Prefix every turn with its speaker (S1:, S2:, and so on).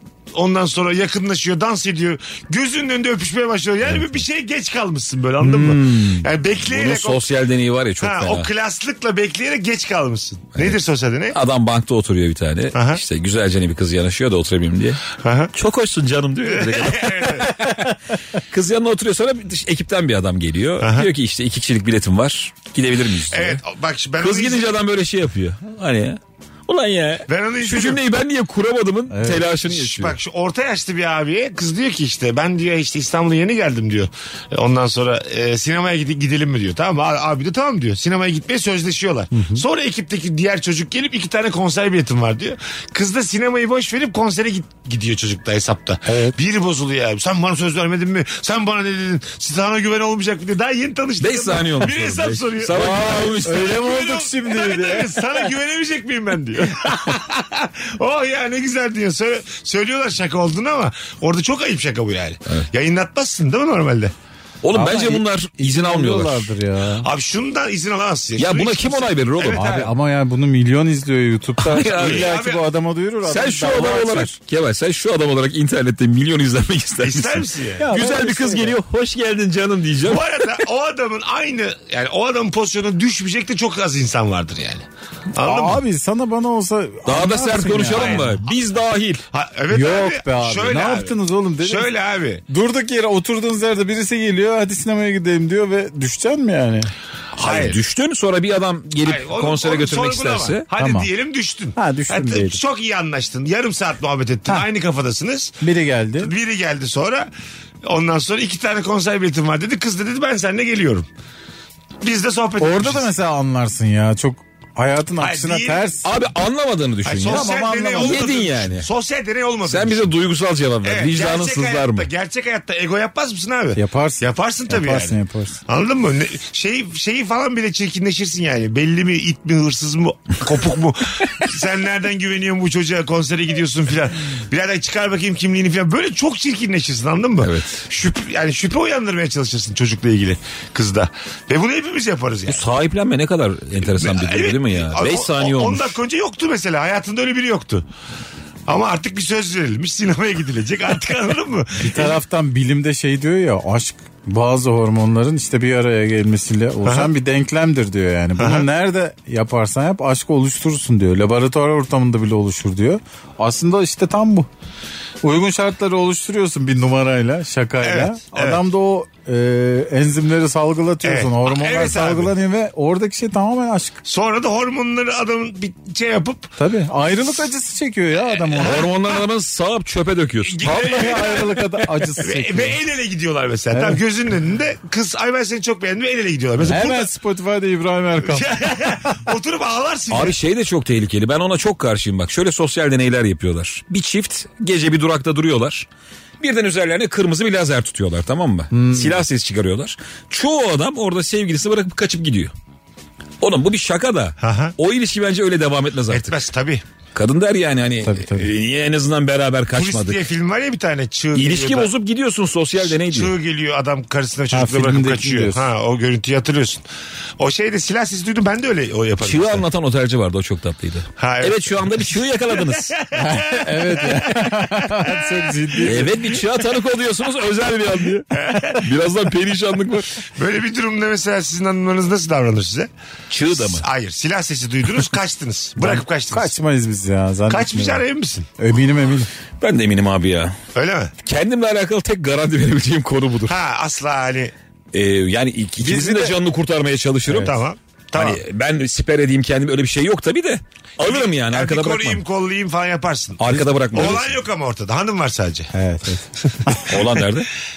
S1: Ondan sonra yakınlaşıyor, dans ediyor. Gözünün önünde öpüşmeye başlıyor. Yani bir- bir şeye geç kalmışsın böyle anladın mı? Yani
S2: Bunun
S1: bekleyerek o,
S2: sosyal deneyi var ya çok
S1: ha,
S2: fena.
S1: o klaslıkla bekleyerek geç kalmışsın. Nedir sosyal deney?
S2: Adam bankta oturuyor bir tane.
S1: Aha.
S2: İşte güzelce bir kız yanaşıyor da oturabileyim diye.
S1: Aha.
S2: Çok hoşsun canım diyor. ya direkt adam. kız yanına oturuyor sonra bir dış- ekipten bir adam geliyor. Diyor ki işte iki kişilik biletim var. Gidebilir miyiz diyor.
S1: Evet bak şu- ben
S2: Kız
S1: onu
S2: gidince
S1: izledim.
S2: adam böyle şey yapıyor. Hani ya. Ulan ya.
S1: Ben onu
S2: Şu
S1: izledim.
S2: cümleyi ben niye kuramadımın telaşını
S1: Şu-
S2: yaşıyor.
S1: Bak şu orta yaşlı bir abiye kız diyor ki işte ben diyor işte İstanbul'a yeni geldim diyor. E, Ondan sonra e, sinemaya gide- gidelim mi diyor. Tamam mı? A- abi de tamam diyor. Sinemaya gitmeye sözleşiyorlar. Sonra ekipteki diğer çocuk gelip iki tane konser biletim var diyor. Kız da sinemayı boş verip konsere git- gidiyor çocukta hesapta. Biri bozuluyor abi. Sen bana söz vermedin mi? Sen bana ne dedin? Sana güven olmayacak mı diye. Daha yeni tanıştık.
S2: Beş saniye olmuş.
S1: Bir hesap
S2: Beş-
S1: soruyor.
S2: Sabah olmuş.
S3: öyle mi
S1: Güven
S3: olduk
S1: ol-
S3: şimdi
S1: Evet,
S3: diye.
S1: evet, sana güvenemeyecek miyim ben diyor. oh ya ne güzel diyor. Sö- söylüyorlar şaka olduğunu ama orada çok ayıp şaka bu yani. Yayınlatmazsın değil mi normalde?
S2: Oğlum
S3: Ama
S2: bence
S3: i-
S2: bunlar izin almıyorlar.
S3: Alıyorlardır ya.
S1: Abi şundan izin alamazsın.
S2: Ya
S1: Şunu
S2: buna
S1: hiç
S2: kim
S1: kimse-
S2: onay verir oğlum?
S1: Evet,
S3: Abi ama yani bunu milyon izliyor YouTube'da.
S2: Ya
S3: İlla ki
S1: abi-
S3: bu adama duyurur.
S2: Sen
S3: adam
S2: şu
S3: dava
S2: adam
S3: açar.
S2: olarak Kemal sen şu adam olarak internette milyon izlenmek ister misin?
S1: İster misin yani?
S3: Ya
S2: Güzel
S3: böyle
S2: bir kız
S3: şey
S2: geliyor. Hoş geldin canım diyeceğim.
S1: Bu arada o adamın aynı yani o adamın pozisyonuna düşmeyecek de çok az insan vardır yani. Anladın mı?
S3: Abi sana bana olsa
S2: Daha da
S3: anlarsın
S2: sert
S3: ya.
S2: konuşalım mı? Biz dahil.
S1: Ha, evet
S3: Yok be abi.
S1: Şöyle
S3: ne
S1: abi.
S3: yaptınız oğlum dedim.
S1: Şöyle abi.
S3: Durduk yere oturduğunuz yerde birisi geliyor hadi sinemaya gidelim diyor ve düşeceksin mi yani?
S2: Hayır. Düştün sonra bir adam gelip
S1: Hayır, onu-
S2: konsere
S1: onu
S2: götürmek
S1: sorgulama.
S2: isterse.
S1: Hadi
S3: Tamam.
S1: diyelim düştün.
S3: Ha, düştüm
S1: Hadi
S3: diyelim.
S1: Çok iyi anlaştın. Yarım saat muhabbet ettin. Aynı kafadasınız.
S3: Biri geldi.
S1: Biri geldi sonra. Ondan sonra iki tane konser biletim var dedi. Kız da dedi ben seninle geliyorum. Biz de sohbet
S3: Orada
S1: etmişiz.
S3: da mesela anlarsın ya çok hayatın
S1: Hayır,
S3: aksine
S1: değil.
S3: ters.
S2: Abi anlamadığını düşün
S1: Ay,
S2: ya.
S1: sosyal
S3: Tamam,
S1: deney
S3: anlamadım.
S1: olmadığını
S2: Yedin
S1: düşün.
S2: yani.
S1: Sosyal deney olmadı.
S2: Sen bize duygusal cevap ver. Vicdanın sızlar mı?
S1: Gerçek hayatta ego yapmaz mısın abi?
S3: Yaparsın.
S1: Yaparsın tabii
S3: Yaparsın
S1: yani.
S3: yaparsın.
S1: Anladın mı? Ne- şey, şeyi falan bile çirkinleşirsin yani. Belli mi it mi hırsız mı kopuk mu? Sen nereden güveniyorsun bu çocuğa konsere gidiyorsun filan. Birader çıkar bakayım kimliğini filan. Böyle çok çirkinleşirsin anladın mı?
S2: Evet.
S1: Şüphe, yani şüphe uyandırmaya çalışırsın çocukla ilgili kızda. Ve bunu hepimiz yaparız yani.
S2: Sahiplenme ne kadar enteresan bir durum
S1: Evet.
S2: değil mi ya? 5
S1: O-
S2: saniye
S1: o- on
S2: olmuş.
S1: dakika önce yoktu mesela. Hayatında öyle biri yoktu. Ama artık bir söz verilmiş. Sinemaya gidilecek. Artık anladın mı?
S3: Bir taraftan bilimde şey diyor ya aşk bazı hormonların işte bir araya gelmesiyle oluşan bir denklemdir diyor yani. Bunu nerede yaparsan yap aşkı oluşturursun diyor. Laboratuvar ortamında bile oluşur diyor. Aslında işte tam bu. Uygun şartları oluşturuyorsun bir numarayla, şakayla.
S1: Evet, evet.
S3: Adam da o e, enzimleri salgılatıyorsun.
S1: Evet.
S3: Hormonlar
S1: Evet abi.
S3: salgılanıyor ve oradaki şey tamamen aşk.
S1: Sonra da hormonları adamın bir şey yapıp
S3: Tabii. Ayrılık acısı çekiyor ya adam onu.
S2: Hormonlar adamı sağıp çöpe döküyorsun.
S3: Vallahi ayrılık ada- acısı
S1: ve, ve
S3: çekiyor.
S1: el ele gidiyorlar mesela. Tam gözünün önünde kız ay ben seni çok beğendim ve el ele gidiyorlar. Mesela
S3: Hemen Spotify'da İbrahim Erkan.
S1: burada oturup ağlarsın.
S2: Abi şey de çok tehlikeli. Ben ona çok karşıyım bak. Şöyle sosyal deneyler yapıyorlar. Bir çift gece bir durakta duruyorlar. Birden üzerlerine kırmızı bir lazer tutuyorlar tamam mı?
S1: Hmm.
S2: Silah sesi çıkarıyorlar. Çoğu adam orada sevgilisi bırakıp kaçıp gidiyor. Oğlum bu bir şaka da.
S1: Aha.
S2: O ilişki bence öyle devam etmez artık.
S1: Etmez tabii.
S2: Kadın der yani hani
S3: Tabii, tabii.
S2: e, niye en azından beraber
S1: Polis
S2: kaçmadık.
S1: diye film var ya bir tane çığ
S2: İlişki
S1: geliyor da-
S2: bozup gidiyorsun sosyal deney diyor.
S1: Çığ geliyor adam karısına çocukla bırakıp
S3: filmdeki
S1: kaçıyor.
S3: diyorsun.
S1: Ha o görüntüyü hatırlıyorsun. O şeyde silah sesi duydum ben de öyle o yaparım.
S2: Çığı anlatan otelci vardı o çok tatlıydı.
S1: Ha, evet.
S2: evet. şu anda bir çığı yakaladınız.
S3: evet Çok ciddi.
S2: evet bir çığa tanık oluyorsunuz özel bir an diye. Birazdan perişanlık var.
S1: Böyle bir durumda mesela sizin hanımlarınız nasıl davranır size?
S2: Çığı da mı?
S1: Hayır silah sesi duydunuz kaçtınız. Bırakıp kaçtınız.
S3: Kaçmayız biz ya. zannetmiyorum.
S1: Kaçmayacağına emin misin?
S3: Eminim eminim.
S2: Ben de eminim abi ya.
S1: Öyle mi?
S2: Kendimle alakalı tek garanti verebileceğim konu budur.
S1: Ha asla hani
S2: Ee, yani ik- ikimizin de canını kurtarmaya çalışırım.
S1: tamam. Tamam.
S2: Hani ben siper edeyim kendimi öyle bir şey yok tabii de. Alırım yani
S1: Ben
S2: arkada
S1: bir koruyayım
S2: bırakmam.
S1: kollayayım falan yaparsın.
S2: Arkada bırakmam.
S1: Olan yok ama ortada. Hanım var sadece.
S3: Evet. evet.
S2: Oğlan nerede?